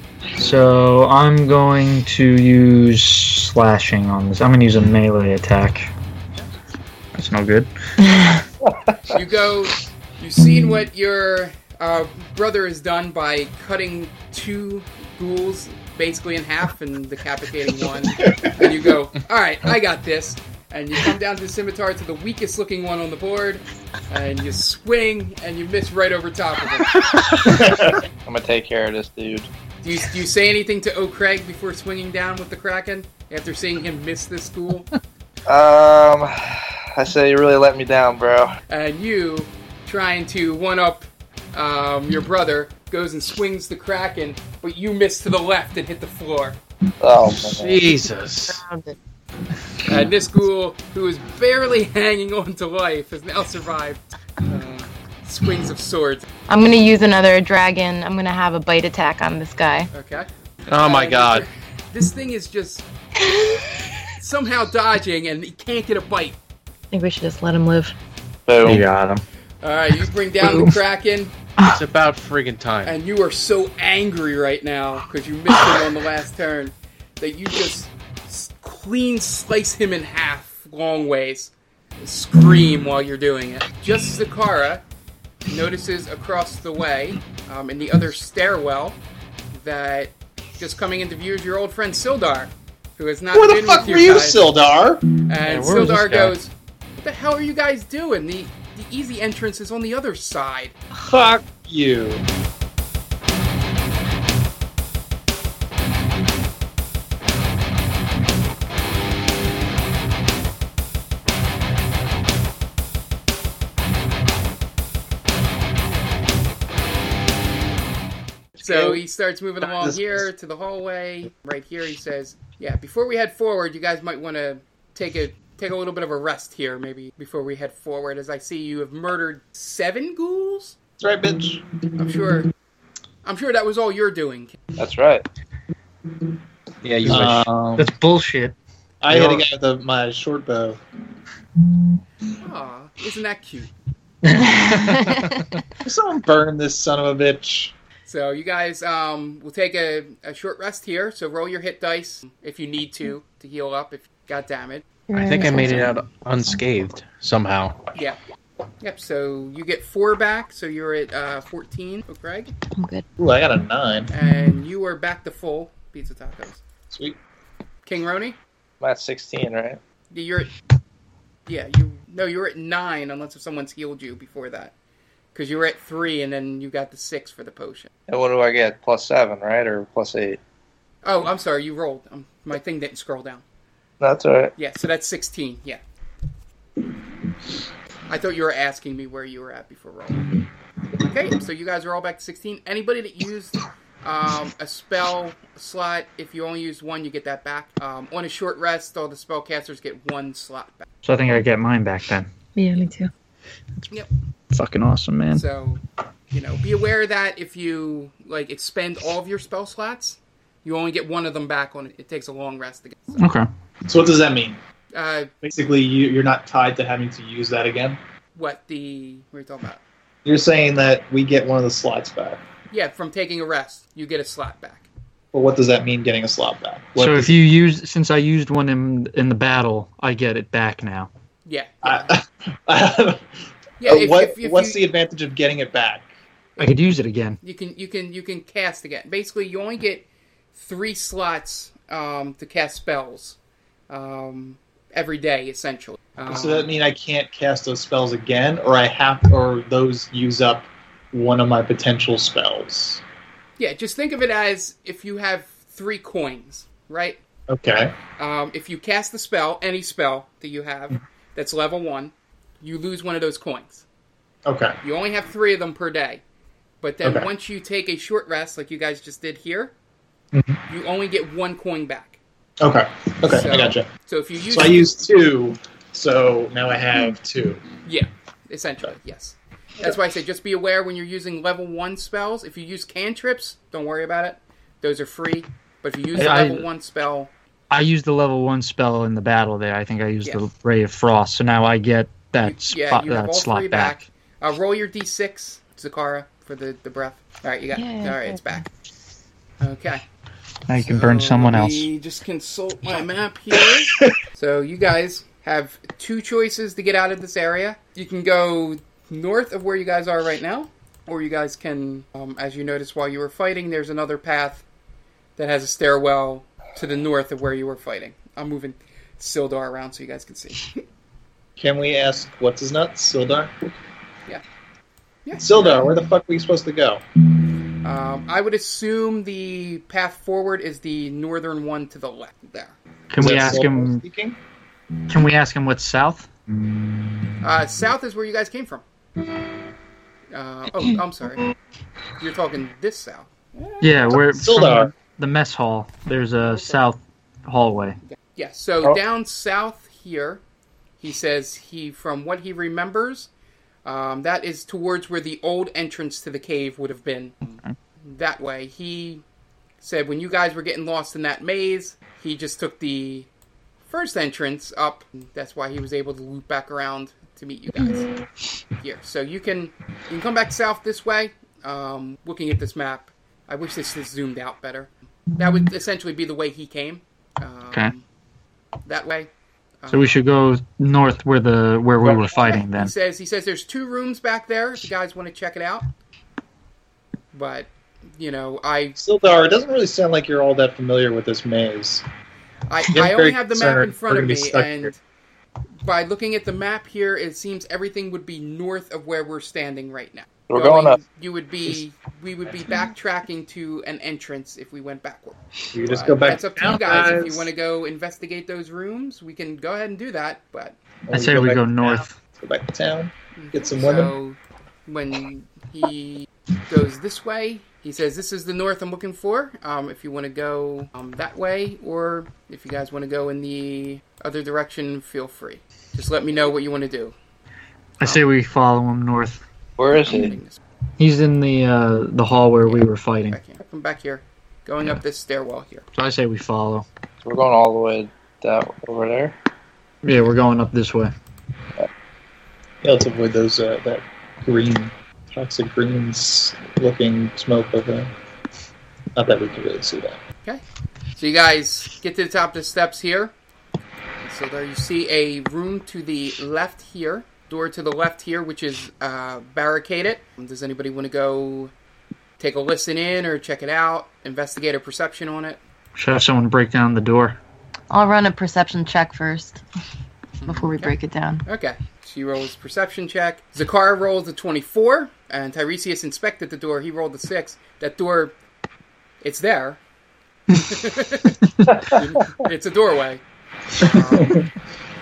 So I'm going to use slashing on this. I'm going to use a melee attack. That's no good. You go. You've seen what your uh, brother has done by cutting two ghouls basically in half and decapitating one. and you go, all right, I got this. And you come down to the scimitar to the weakest looking one on the board, and you swing and you miss right over top of him. I'm gonna take care of this dude. Do you, do you say anything to O'Craig before swinging down with the Kraken after seeing him miss this ghoul? Um, I say you really let me down, bro. and you trying to one up um, your brother goes and swings the kraken but you miss to the left and hit the floor Oh man. Jesus. and this ghoul who is barely hanging on to life has now survived uh, swings of swords I'm gonna use another dragon. I'm gonna have a bite attack on this guy. okay Oh my Uh, god. this thing is just somehow dodging and he can't get a bite I think we should just let him live. You Boom. got him. all right you bring down the kraken It's about friggin' time. and you are so angry right now because you missed him on the last turn that you just s- clean slice him in half long ways. Scream while you're doing it. Just Zakara notices across the way um, in the other stairwell that just coming into view is your old friend Sildar, who has not Where been the fuck with were you, guys. Sildar? And where was this Sildar guy? goes, "What the hell are you guys doing? The the easy entrance is on the other side." Fuck you. So Okay. he starts moving along This- here to the hallway. Right here, he says, "Yeah, before we head forward, you guys might want to take a take a little bit of a rest here, maybe before we head forward. As I see you have murdered seven ghouls. That's right, bitch. I'm sure, I'm sure that was all you're doing. That's right. Yeah, you Um, That's bullshit. I hit a guy with a, my short bow. Aw, isn't that cute? Someone burn this son of a bitch. So you guys um, will take a, a short rest here. So roll your hit dice if you need to to heal up if you got damage. I think I made it out unscathed somehow. Yeah. Yep. So you get four back. So you're at uh, 14, oh, Craig. I'm good. Ooh, I got a nine. And you are back to full pizza tacos. Sweet. King Roni, I'm at 16, right? you're at, yeah, you no, you're at nine unless if someone's healed you before that, because you were at three and then you got the six for the potion. And what do I get? Plus seven, right, or plus eight? Oh, I'm sorry, you rolled. Um, my thing didn't scroll down. That's all right. Yeah, so that's sixteen. Yeah. I thought you were asking me where you were at before rolling. Okay, so you guys are all back to sixteen. Anybody that used um, a spell slot, if you only use one, you get that back. Um, on a short rest, all the spellcasters get one slot back. So I think I get mine back then. Yeah, me too. Fucking awesome, man. So, you know, be aware that if you like expend all of your spell slots, you only get one of them back on it. It takes a long rest again. So, Okay. So what does that mean? uh, Basically, you, you're not tied to having to use that again. what the what are you talking about? You're saying that we get one of the slots back. Yeah, from taking a rest, you get a slot back. Well, what does that mean, getting a slot back? What, So if you use, since I used one in in the battle, I get it back now. Yeah. I, I, uh, Yeah, if, what, if, if what's the you, advantage of getting it back? I could use it again. you can you can you can cast again. Basically, you only get three slots um, to cast spells um, every day, essentially. Um, So that mean I can't cast those spells again, or I have, or those use up one of my potential spells. yeah, just think of it as if you have three coins, right? Okay. Um, if you cast the spell, any spell that you have that's level one, you lose one of those coins. Okay. You only have three of them per day. But then Okay. once you take a short rest, like you guys just did here, Mm-hmm. you only get one coin back. Okay. Okay. So- I gotcha. So if you use So I used two. So now I have two. Yeah, essentially, yes. That's why I say just be aware when you're using level one spells. If you use cantrips, don't worry about it. Those are free. But if you use a Yeah, I- level one spell, I used the level one spell in the battle there. I think I used the Yes. ray of frost, so now I get that yeah, spot, you have that all slot three back. back. uh, roll your d6, Zakara, for the, the breath. All right, you got. Yeah, all right, it's back. Okay. Now you can burn So someone let else. me just consult my map here. so you guys have two choices to get out of this area. You can go north of where you guys are right now, or you guys can, um, as you noticed while you were fighting, there's another path that has a stairwell to the north of where you were fighting. I'm moving Sildar around so you guys can see. Can we ask what's his nuts? Sildar? Yeah. Yeah. Sildar, where the fuck were you supposed to go? Um, I would assume the path forward is the northern one to the left there. Can Is we that ask Sildar him? Speaking? Can we ask him what's south? Uh, south is where you guys came from. Uh, oh, I'm sorry. You're talking this south. Yeah, we're Sildar. from the mess hall. There's a south hallway. Yeah, so Oh. down south here, he says he, from what he remembers, um, that is towards where the old entrance to the cave would have been. Mm-hmm. That way. He said when you guys were getting lost in that maze, he just took the first entrance up. That's why he was able to loop back around to meet you guys Mm-hmm. here. So you can you can come back south this way. Um, looking at this map, I wish this is zoomed out better. That would essentially be the way he came. Um, Okay. That way. Oh. Um, So we should go north where the where we were fighting He then. says he says there's two rooms back there if you guys want to check it out. But you know, I Sildar, it doesn't really sound like you're all that familiar with this maze. I, I'm I very only have the map in concerned front we're of gonna me, be stuck and here. by looking at the map here, it seems everything would be north of where we're standing right now. We're going up. You would be, we would be backtracking to an entrance if we went backward. You just But go back That's up to you guys. If you guys. want to go investigate those rooms, we can go ahead and do that. But I say we back go to north. town. Go back to town. Get some women. So when he goes this way, he says, "This is the north I'm looking for. Um, if you want to go um, that way, or if you guys want to go in the other direction, feel free. Just let me know what you want to do." I say we follow him north. Where is he? Coming this- He's in the uh, the hall where we were fighting. Back here. Come back here. Going up this stairwell here. So I say we follow. We're going all the way that over there. Yeah, we're going up this way. Yeah, let's avoid those uh, that green, toxic greens looking smoke over there. Not that we can really see that. So you guys get to the top of the steps here. So there you see a room to the left here, door to the left here, which is uh, barricaded. Does anybody want to go take a listen in or check it out? Investigate a perception on it. Should have someone break down the door. I'll run a perception check first before we break it down. Okay. She rolls perception check. Zakara rolls a 24, and Tiresias inspected the door. He rolled a 6. That door, it's there. it's a doorway. Um,